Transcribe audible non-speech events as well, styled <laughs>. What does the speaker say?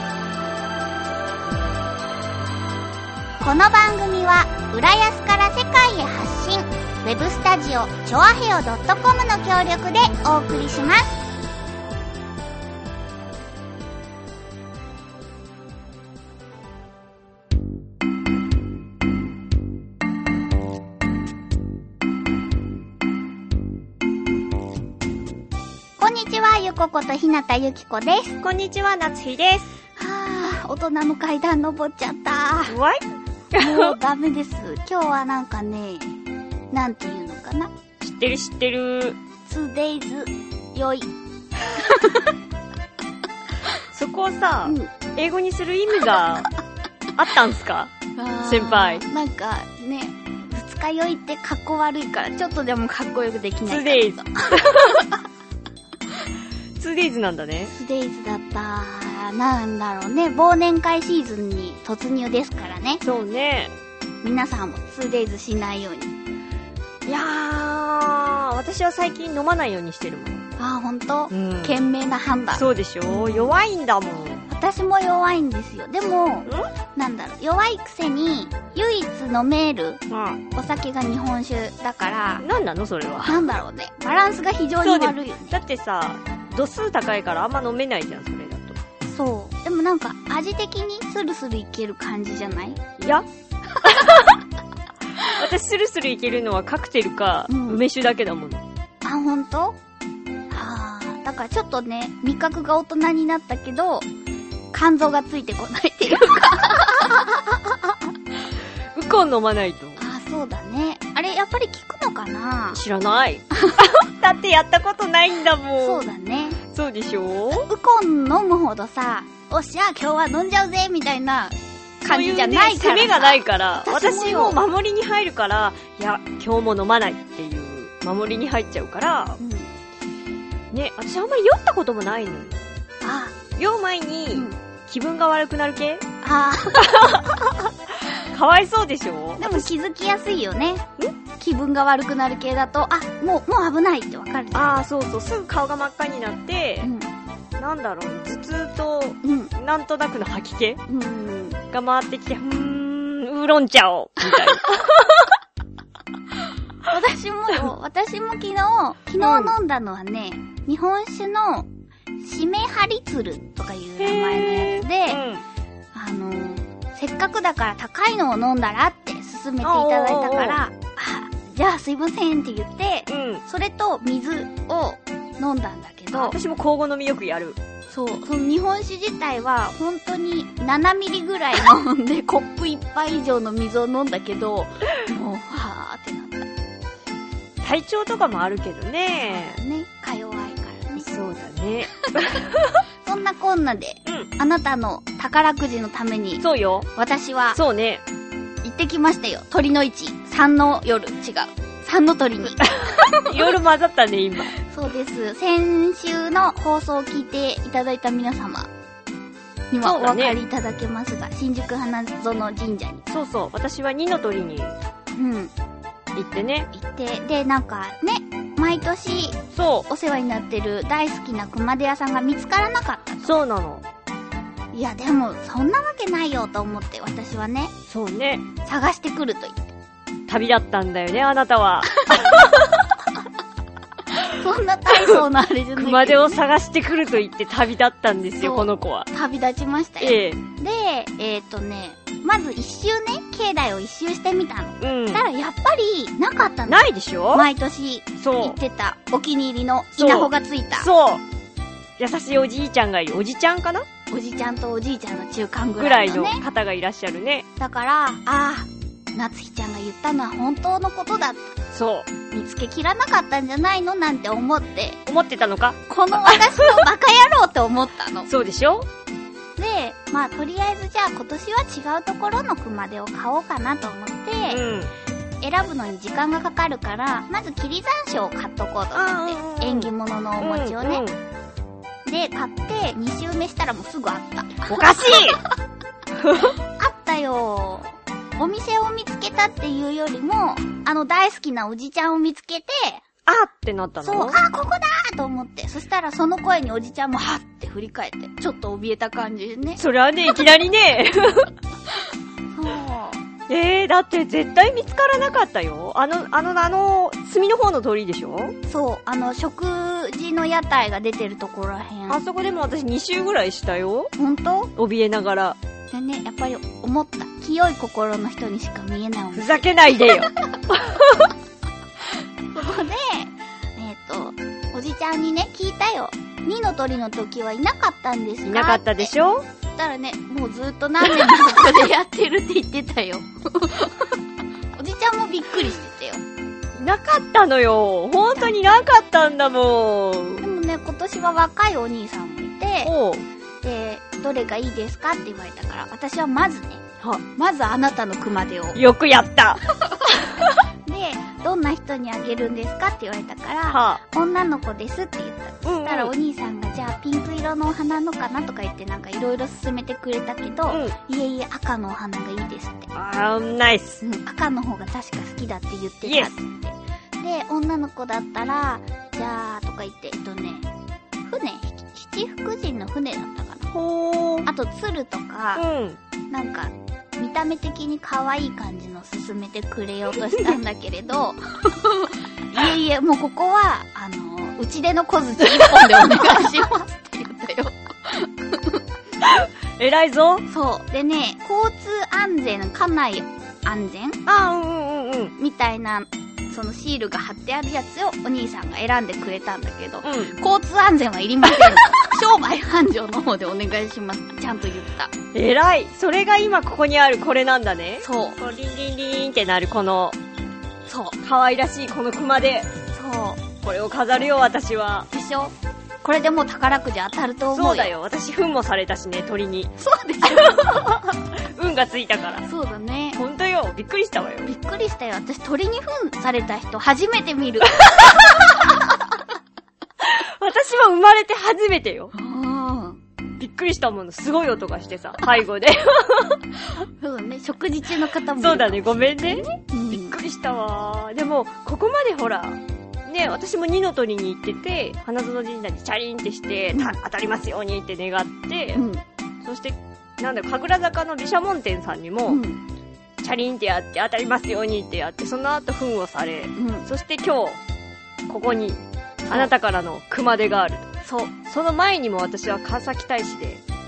この番組は浦安から世界へ発信ウェブスタジオチョアヘオ .com の協力でお送りしますこんにちはゆこことひなたゆきこですこんにちは夏日ですはぁ、大人の階段登っちゃったうわいもうダメです。今日はなんかね、なんていうのかな。知ってる知ってる 2days 良い。そこをさ、うん英語にする意味 <laughs> があったんすか先輩。なんかね、二日酔いってかっこ悪いから、ちょっとでもかっこよくできないか 2days <laughs> 2days なんだね 2days だった。なんだろうね。忘年会シーズンに突入ですからね。そうね皆さんも 2days しないように。いやー私は最近飲まないようにしてるもん、あー、ほんとうん賢明な判断。そうでしょ弱いんだもん私も弱いんですよ。でも、なんだろう、弱いくせに、唯一飲めるうんお酒が日本酒だから、何なのそれはなんだろうね。バランスが非常に悪いよだね。ってさ度数高いからあんま飲めないじゃんそれだそう。でもなんか、味的にスルスルいける感じじゃないといや <laughs> 私スルスルいけるのはカクテルか、うん梅酒だけだもんあ、ほんとあー、だからちょっとね、味覚が大人になったけど、肝臓がついてこない <laughs> っていう。ウコン飲まないとあー、そうだね。あれ、やっぱり効くのかな知らない <laughs> だってやったことないんだもそんうだね。そうでしょウコン飲むほどさ、おっしゃ、今日は飲んじゃうぜみたいな感じじゃないからさ。そううね攻めがないから私私もよも守りに入るからいや今日も飲まないっていう守りに入っちゃうからうん。ね私あんまり酔ったこともないのよあ、酔う前にうん。気分が悪くなる系あー。かわいそうでしょでも気づきやすいよね。気分が悪くなる系だと、あ、もう、もう危ないってわかるじゃん。ああそうそうすぐ顔が真っ赤になって、なんだろう頭痛とうん、うん、なんとなくの吐き気うん。が回ってきてうーんウーロン茶をみたいな私もよ、私も昨日、昨日飲んだのはね、日本酒の、しめはりつるとかいう名前のやつで、うんあのー、せっかくだから高いのを飲んだらって勧めていただいたから、あじゃあすいませんって言って、うん。それと水を飲んだんだけど、私も交互飲みよくやる。そう、その日本酒自体は本当に7ミリぐらい飲んで <laughs> コップ1杯以上の水を飲んだけ <laughs> ど、もう、はーってなっ体調とかもあるけどね。たね。か弱いからね。そうだね。そんなこんなで、うあなたの宝くじのために、そうよ。私はそう <laughs> ね。行ってきましたよ。鳥の市、三の夜、違う。三の <laughs> 鳥に。いろいろ混ざったね、今。そうです。先週の放送を聞いていただいた皆様にはそおうだ分ねかりいただけますが、新宿花園神社に。そうそう。私は二の鳥にうん。行ってね。行って、で、なんかね、毎年そお世話になってる大好きな熊手屋さんが見つからなかったう。そうなの。と。いや、でも、そんなわけないよと思って、私はね、そうね。探してくると言って。旅だったんだよね、あなた <laughs> は。そんな大層なあれじゃないけど、ね。熊手を探してくると言って旅だったんですよ、そうこの子は。旅立ちましたよ。ええ。で、えっ、とね、まず一周ね、境内を一周してみたの。うん。たら、やっぱり、なかったの。ないでしょ毎年そ行っう。てた、お気に入りの稲穂がついた、そう。優しいおじいちゃんがいる。おじちゃんかなおじちゃんとおじいちゃんの中間ぐぐららいいののね。方がいらっしゃるね。だから、ああ、夏日ちゃんが言ったのは本当のことだ。そう。見つけきらなかったんじゃないのなんて思って、思ってたのかこの私のバカ野郎って思ったの。そうでしょで、まあとりあえずじゃあ今年は違うところの熊手を買おうかなと思って、うん。選ぶのに時間がかかるから、まず霧山椒を買っとこうとあー思って、縁起物のお餅をね。うんうんで、買って2周目したらもうすぐあった。おかしいあったよお店を見つけたっていうよりも、あの大好きなおじちゃんを見つけて、あーってなったのそう、あ、ここだーと思って、そしたらその声におじちゃんもはって振り返って、ちょっと怯えた感じでね。それはね、いきなりね。 <laughs> そう。えー、だって絶対見つからなかったよ。あの、あの、あの、隅の方の通りでしょそう、あの、食事の屋台が出てるところらへん。あそこでも私2周ぐらいしたよ。ほんと怯えながら。でね、やっぱり思った。清い心の人にしか見えないおふ店。ざけないで <laughs> よ。そこ <laughs> で、えっ、と、おじちゃんにね、聞いたよ。二の鳥の時はいなかったんですいかなかったでしょそしたらね、もうずっと何年もここでやってるって言ってた <laughs> よ。おじちゃんもびっくりしてたよ。いなかったのよ。本当になかったんだもでん。もね、今年は若いお兄さんもいて、おう。で、どれがいいですかって言われたから、私はまずね、は、まずあなたの熊手を。で、よくやった。どんな人にあげるんですかって言われたから、は、女の子ですって言った。うそん、したらおう兄さんが、じゃあピンク色のお花のかなとか言ってなんかいろいろ勧めてくれたけど、ん。いえいえ赤のお花がいいですって。あー、ナイス。うん、赤の方が確か好きだって言ってイエたっスつって。で、女の子だったら、じゃあとか言って、えっとね、船、七福神の船だったかな。ほー。あと鶴とか、うん。なんか、見た目的に可愛い感じの勧めてくれようとしたんだけれ <laughs> ど、いえいえ、もうここは、あの、うちでの小槌一本でお願いしますって言ったよ。偉いぞ。そう。でね、交通安全、家内安全あー、うんうんうんうん。みたいな、そのシールが貼ってあるやつをお兄さんが選んでくれたんだけど、うん。交通安全はいりません。商売繁盛の方でお願いします。ちゃんと言った。偉い。それが今ここにあるこれなんだね。そう、こうリンリンリンってなるこの、そう、可愛らしいこの熊で、そう。これを飾るよ、私は。でしょこれでもう宝くじ当たると思うよ。そうだ。よ、私、糞もされたしね、鳥に。そうでし運がついたから。ょ <laughs> そうだね。ほんとよ、びっくりしたわよ。びっくりしたよ。私鳥に糞された人初めて見 <laughs> る。私は生まれて初めてよ。うん。びっくりしたもの、すごい音がしてさ、背 <laughs> 後で。そうだね。食事中の方もいるそうだね、。ごめんね。うんびっくりしたわ。でも、ここまでほら、ね、私も二の鳥に行ってて、花園神社にチャリンってして、た当たりますようにって願って、うん。そして、なんだよ、神楽坂の毘沙門天さんにも、うん。チャリンってやって当たりますようにってやって、その後糞をされ、うん。そして今日、ここに、あなたからの熊手がある。そう。その前にも私は川崎大使で、